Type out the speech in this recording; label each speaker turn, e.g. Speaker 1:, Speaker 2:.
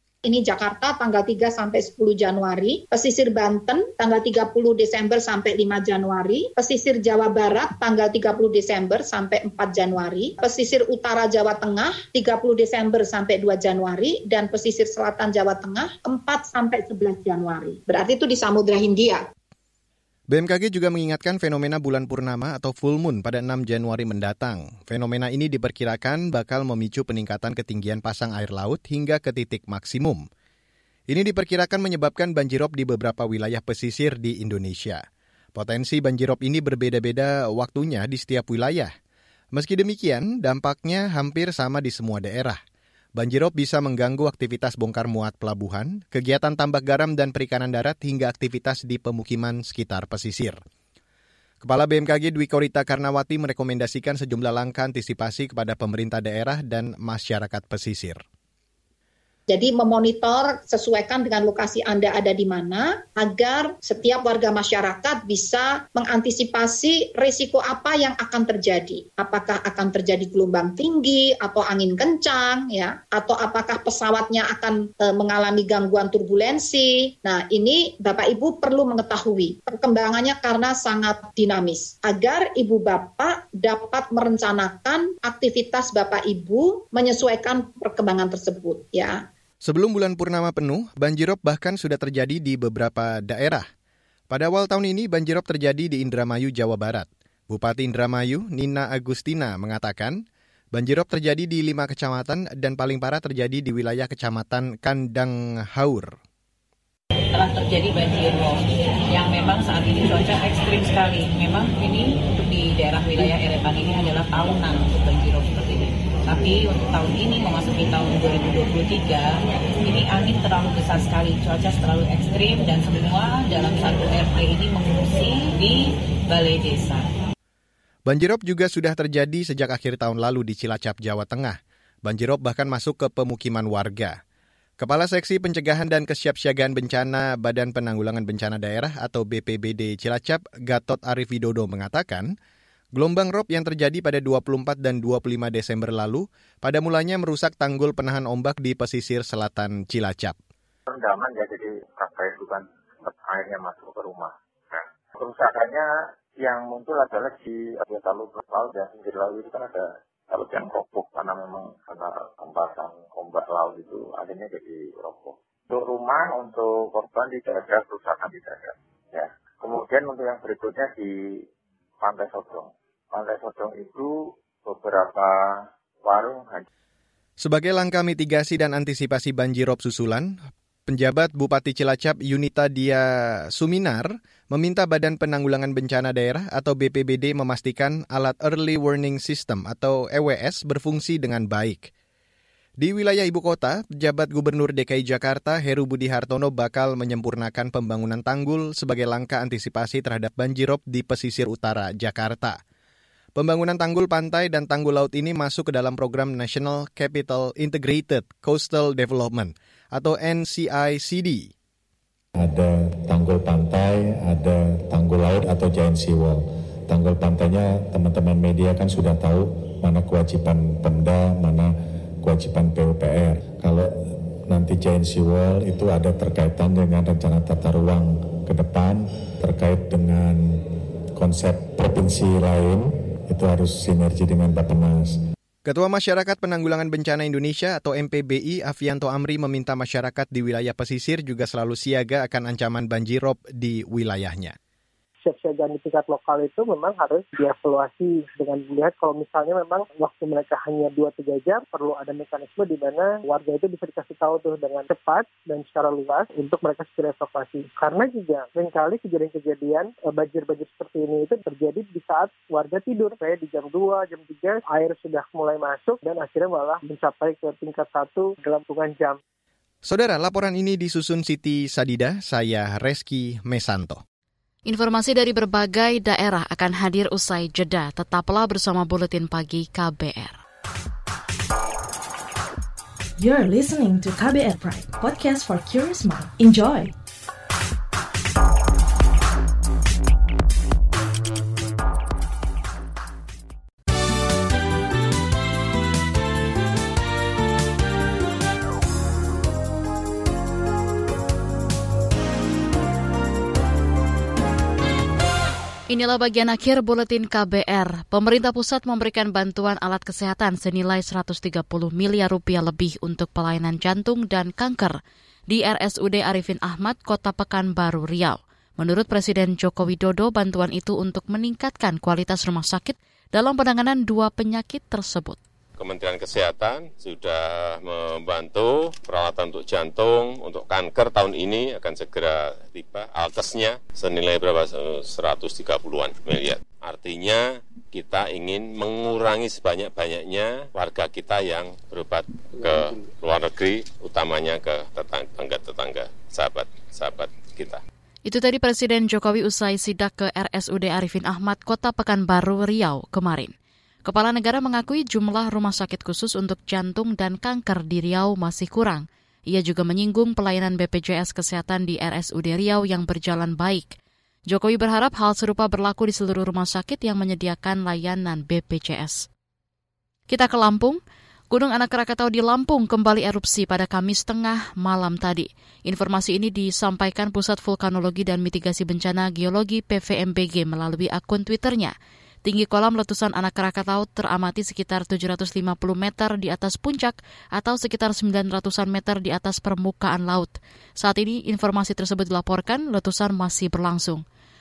Speaker 1: Ini Jakarta tanggal 3 sampai 10 Januari, pesisir Banten tanggal 30 Desember sampai 5 Januari, pesisir Jawa Barat tanggal 30 Desember sampai 4 Januari, pesisir utara Jawa Tengah 30 Desember sampai 2 Januari dan pesisir selatan Jawa Tengah 4 sampai 11 Januari. Berarti itu di Samudra Hindia.
Speaker 2: BMKG juga mengingatkan fenomena bulan purnama atau full moon pada 6 Januari mendatang. Fenomena ini diperkirakan bakal memicu peningkatan ketinggian pasang air laut hingga ke titik maksimum. Ini diperkirakan menyebabkan banjirop di beberapa wilayah pesisir di Indonesia. Potensi banjirop ini berbeda-beda waktunya di setiap wilayah. Meski demikian, dampaknya hampir sama di semua daerah. Banjirop bisa mengganggu aktivitas bongkar muat pelabuhan, kegiatan tambak garam dan perikanan darat hingga aktivitas di pemukiman sekitar pesisir. Kepala BMKG Dwi Korita Karnawati merekomendasikan sejumlah langkah antisipasi kepada pemerintah daerah dan masyarakat pesisir.
Speaker 1: Jadi memonitor sesuaikan dengan lokasi Anda ada di mana agar setiap warga masyarakat bisa mengantisipasi risiko apa yang akan terjadi. Apakah akan terjadi gelombang tinggi atau angin kencang ya atau apakah pesawatnya akan e, mengalami gangguan turbulensi. Nah, ini Bapak Ibu perlu mengetahui perkembangannya karena sangat dinamis agar Ibu Bapak dapat merencanakan aktivitas Bapak Ibu menyesuaikan perkembangan tersebut ya.
Speaker 2: Sebelum bulan purnama penuh, banjirop bahkan sudah terjadi di beberapa daerah. Pada awal tahun ini, banjirop terjadi di Indramayu, Jawa Barat. Bupati Indramayu, Nina Agustina, mengatakan banjirop terjadi di lima kecamatan dan paling parah terjadi di wilayah kecamatan Kandang Haur.
Speaker 3: Telah terjadi banjirop yang memang saat ini cuaca ekstrim sekali. Memang ini di daerah wilayah Erepan ini adalah tahunan untuk banjirop. Tapi untuk tahun ini memasuki tahun 2023, ini angin terlalu besar sekali, cuaca terlalu ekstrim dan semua dalam satu RT ini mengungsi di balai desa.
Speaker 2: Banjirop juga sudah terjadi sejak akhir tahun lalu di Cilacap, Jawa Tengah. Banjirop bahkan masuk ke pemukiman warga. Kepala Seksi Pencegahan dan Kesiapsiagaan Bencana Badan Penanggulangan Bencana Daerah atau BPBD Cilacap, Gatot Arif Widodo mengatakan, Gelombang rob yang terjadi pada 24 dan 25 Desember lalu pada mulanya merusak tanggul penahan ombak di pesisir selatan Cilacap.
Speaker 4: Rendaman ya jadi sampai bukan airnya masuk ke rumah. Nah, kerusakannya yang muncul adalah di anggota laut dan pinggir laut itu kan ada laut yang roboh karena memang karena kempasan ombak laut itu akhirnya jadi roboh. Untuk rumah, untuk korban tidak ada kerusakan tidak ada. Ya. Kemudian untuk yang berikutnya di Pantai Sodong. Pantai Sodong itu beberapa warung
Speaker 2: Sebagai langkah mitigasi dan antisipasi banjirop susulan, Penjabat Bupati Cilacap Yunita Dia Suminar meminta Badan Penanggulangan Bencana Daerah atau BPBD memastikan alat Early Warning System atau EWS berfungsi dengan baik. Di wilayah ibu kota, pejabat Gubernur DKI Jakarta Heru Budi Hartono bakal menyempurnakan pembangunan tanggul sebagai langkah antisipasi terhadap banjirop di pesisir utara Jakarta. Pembangunan tanggul pantai dan tanggul laut ini masuk ke dalam program National Capital Integrated Coastal Development atau NCICD.
Speaker 5: Ada tanggul pantai, ada tanggul laut atau giant seawall. Tanggul pantainya teman-teman media kan sudah tahu mana kewajiban Pemda, mana kewajiban PUPR. Kalau nanti giant wall itu ada terkaitan dengan rencana tata ruang ke depan terkait dengan konsep provinsi lain itu harus sinergi dengan Bappenas.
Speaker 2: Ketua Masyarakat Penanggulangan Bencana Indonesia atau MPBI Avianto Amri meminta masyarakat di wilayah pesisir juga selalu siaga akan ancaman banjirop di wilayahnya
Speaker 6: kesiapsiagaan di tingkat lokal itu memang harus dievaluasi dengan melihat kalau misalnya memang waktu mereka hanya 2-3 jam perlu ada mekanisme di mana warga itu bisa dikasih tahu tuh dengan cepat dan secara luas untuk mereka segera evakuasi. Karena juga sering kali kejadian-kejadian eh, banjir-banjir seperti ini itu terjadi di saat warga tidur kayak di jam 2, jam 3 air sudah mulai masuk dan akhirnya malah mencapai ke tingkat satu dalam hitungan jam.
Speaker 2: Saudara, laporan ini disusun Siti Sadida, saya Reski Mesanto.
Speaker 7: Informasi dari berbagai daerah akan hadir usai jeda. Tetaplah bersama Buletin Pagi KBR.
Speaker 8: You're listening to KBR Pride, podcast for curious mind. Enjoy!
Speaker 7: Inilah bagian akhir buletin KBR. Pemerintah pusat memberikan bantuan alat kesehatan senilai 130 miliar rupiah lebih untuk pelayanan jantung dan kanker di RSUD Arifin Ahmad, Kota Pekanbaru, Riau. Menurut Presiden Joko Widodo, bantuan itu untuk meningkatkan kualitas rumah sakit dalam penanganan dua penyakit tersebut.
Speaker 9: Kementerian Kesehatan sudah membantu peralatan untuk jantung, untuk kanker tahun ini akan segera tiba. Alkesnya senilai berapa? 130-an miliar. Artinya kita ingin mengurangi sebanyak-banyaknya warga kita yang berobat ke luar negeri, utamanya ke tetangga-tetangga, sahabat-sahabat kita.
Speaker 7: Itu tadi Presiden Jokowi usai sidak ke RSUD Arifin Ahmad, Kota Pekanbaru, Riau kemarin. Kepala negara mengakui jumlah rumah sakit khusus untuk jantung dan kanker di Riau masih kurang. Ia juga menyinggung pelayanan BPJS Kesehatan di RSUD Riau yang berjalan baik. Jokowi berharap hal serupa berlaku di seluruh rumah sakit yang menyediakan layanan BPJS. Kita ke Lampung. Gunung Anak Krakatau di Lampung kembali erupsi pada Kamis tengah malam tadi. Informasi ini disampaikan Pusat Vulkanologi dan Mitigasi Bencana Geologi PVMBG melalui akun Twitternya. Tinggi kolam letusan anak Krakatau teramati sekitar 750 meter di atas puncak atau sekitar 900-an meter di atas permukaan laut. Saat ini informasi tersebut dilaporkan letusan masih berlangsung.